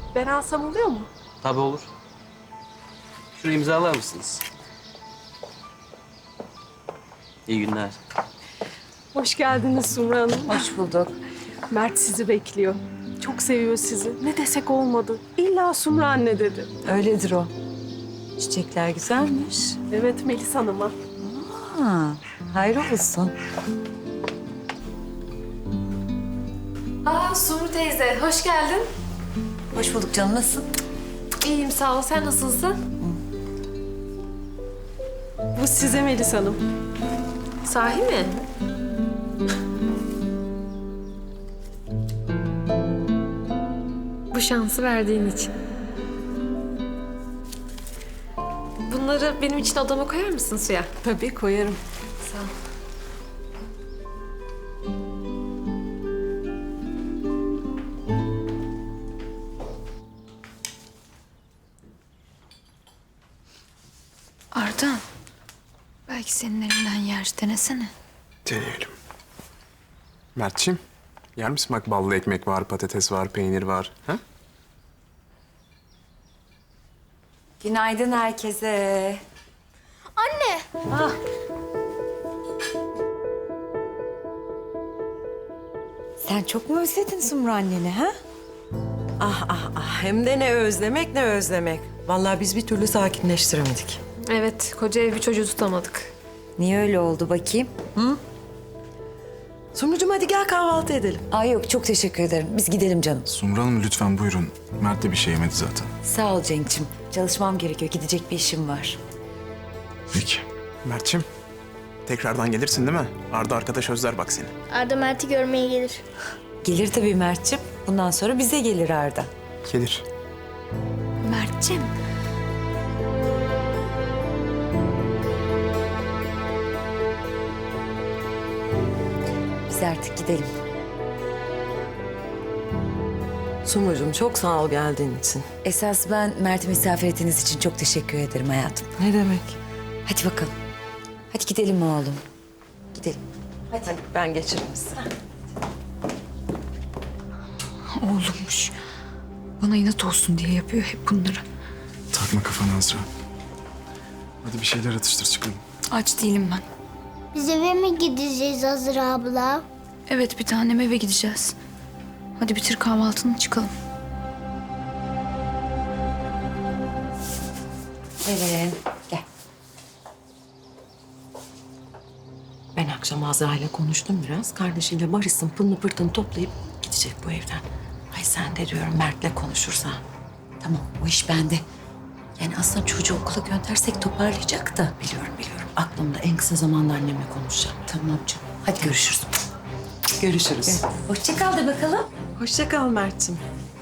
Ben alsam oluyor mu? Tabii olur. Şurayı imzalar mısınız? İyi günler. Hoş geldiniz Sumru Hanım. Hoş bulduk. Mert sizi bekliyor. Çok seviyor sizi. Ne desek olmadı. İlla Sumru anne dedi. Öyledir o. Çiçekler güzelmiş. Evet Melis Hanım'a. Ha, hayır olsun. Aa Sumru teyze, hoş geldin. Hoş bulduk canım. Nasılsın? İyiyim sağ ol, sen nasılsın? Bu size Melis Hanım. Sahi mi? Bu şansı verdiğin için. Bunları benim için odama koyar mısın Suya? Tabii koyarım. Sağ ol. Arda, belki senin elinden yer denesene. Deneyelim. Mert'ciğim, yer misin bak ballı ekmek var, patates var, peynir var. Ha? Günaydın herkese. Anne! Sen çok mu özledin Sumru anneni ha? Ah ah ah hem de ne özlemek ne özlemek. Vallahi biz bir türlü sakinleştiremedik. Evet, koca ev bir çocuğu tutamadık. Niye öyle oldu bakayım? Sumrucuğum hadi gel kahvaltı edelim. Aa yok çok teşekkür ederim. Biz gidelim canım. Sumru Hanım lütfen buyurun. Mert de bir şey yemedi zaten. Sağ ol Cenk'cim. Çalışmam gerekiyor. Gidecek bir işim var. Peki. Mert'ciğim, tekrardan gelirsin değil mi? Arda arkadaş özler bak seni. Arda Mert'i görmeye gelir. Gelir tabii Mert'cim. Bundan sonra bize gelir Arda. Gelir. Mert'cim, Biz artık gidelim. Sumrucuğum çok sağ ol geldiğin için. Esas ben Mert'i misafir ettiğiniz için çok teşekkür ederim hayatım. Ne demek? Hadi bakalım. Hadi gidelim oğlum. Gidelim. Hadi ben geçiririm sizi. oğlummuş. Bana inat olsun diye yapıyor hep bunları. Takma kafana Azra. Hadi bir şeyler atıştır çıkalım. Aç değilim ben. Biz eve mi gideceğiz Azra abla? Evet, bir tanem eve gideceğiz. Hadi bitir kahvaltını çıkalım. Gelin. Gel. Ben akşam Azra ile konuştum biraz. Kardeşiyle Barış'ın pılını pırtını toplayıp gidecek bu evden. Ay sen de diyorum Mert'le konuşursa. Tamam o iş bende. Yani aslında çocuğu okula göndersek toparlayacak da. Biliyorum biliyorum. Aklımda en kısa zamanda annemle konuşacağım. Tamam canım. Hadi görüşürüz. Görüşürüz. Hoşça kal de bakalım. Hoşça kal Mert'ciğim.